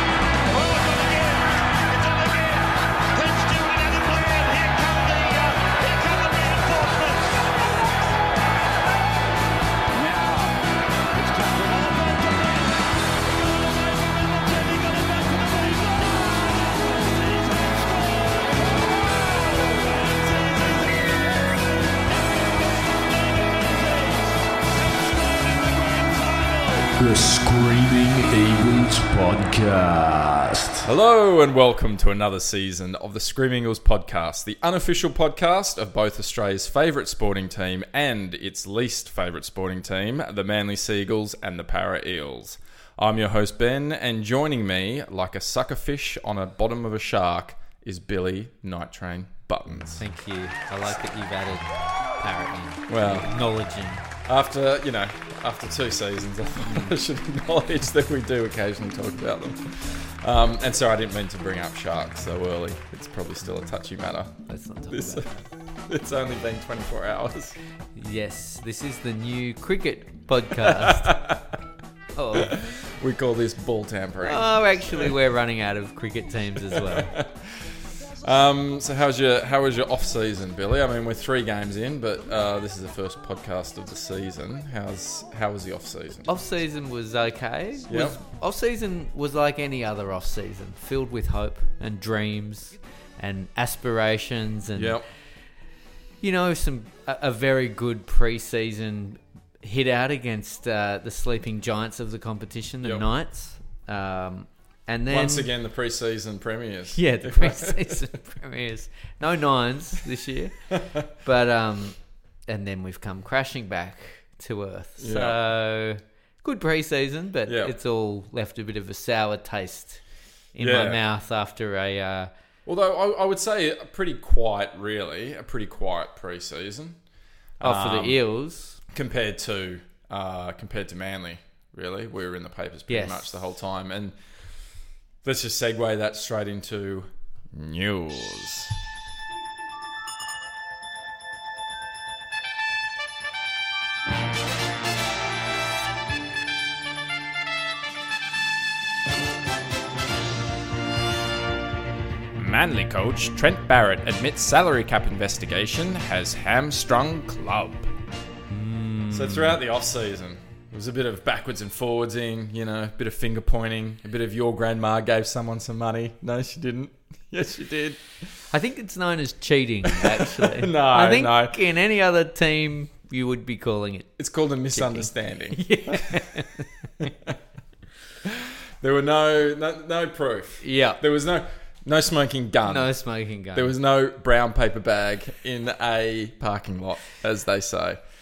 Well, it's up again. It's up again. Let's do it another plan. Here come the, uh, here come the reinforcements. The Screaming Eagles Podcast. Hello and welcome to another season of the Screaming Eagles podcast, the unofficial podcast of both Australia's favourite sporting team and its least favourite sporting team, the Manly Seagulls and the Para Eels. I'm your host Ben, and joining me, like a sucker fish on a bottom of a shark, is Billy Night Train Buttons. Thank you. I like that you've added parrot in. Well, Acknowledging. after you know, after two seasons, I thought I should acknowledge that we do occasionally talk about them. Um, and sorry, I didn't mean to bring up sharks so early. It's probably still a touchy matter. Let's not talk This, about it's only been 24 hours. it. Yes, this is the new cricket podcast. oh. We call this ball tampering. oh, actually, we're running out of cricket teams as well. Um, so how's your how was your off season, Billy? I mean, we're three games in, but uh, this is the first podcast of the season. How's how was the off season? Off season was okay. Was- Yep. Off season was like any other off season, filled with hope and dreams and aspirations and Yep. you know some a, a very good preseason hit out against uh, the sleeping giants of the competition, the Yep. Knights. Um, and then Once again, the preseason premiers. yeah, the preseason premiers. No nines this year, but um, and then we've come crashing back to earth. So good preseason, but Yeah. it's all left a bit of a sour taste in Yeah. my mouth after a uh, Although I, I would say a pretty quiet, really, a pretty quiet preseason oh for Um, the Eels. compared to uh, compared to Manly. Really, we were in the papers pretty Yes. much the whole time, and let's just segue that straight into news. Manly coach Trent Barrett admits salary cap investigation has hamstrung club. So throughout the off season, it was a bit of backwards and forwardsing, you know, a bit of finger pointing, a bit of your grandma gave someone some money. No, she didn't. Yes, she did. I think it's known as cheating. Actually, No, I think no. in any other team you would be calling it. It's called a misunderstanding. there were no no, no proof. Yeah, There was no no smoking gun. no smoking gun. Um, There was no brown paper bag in a parking lot, as they say.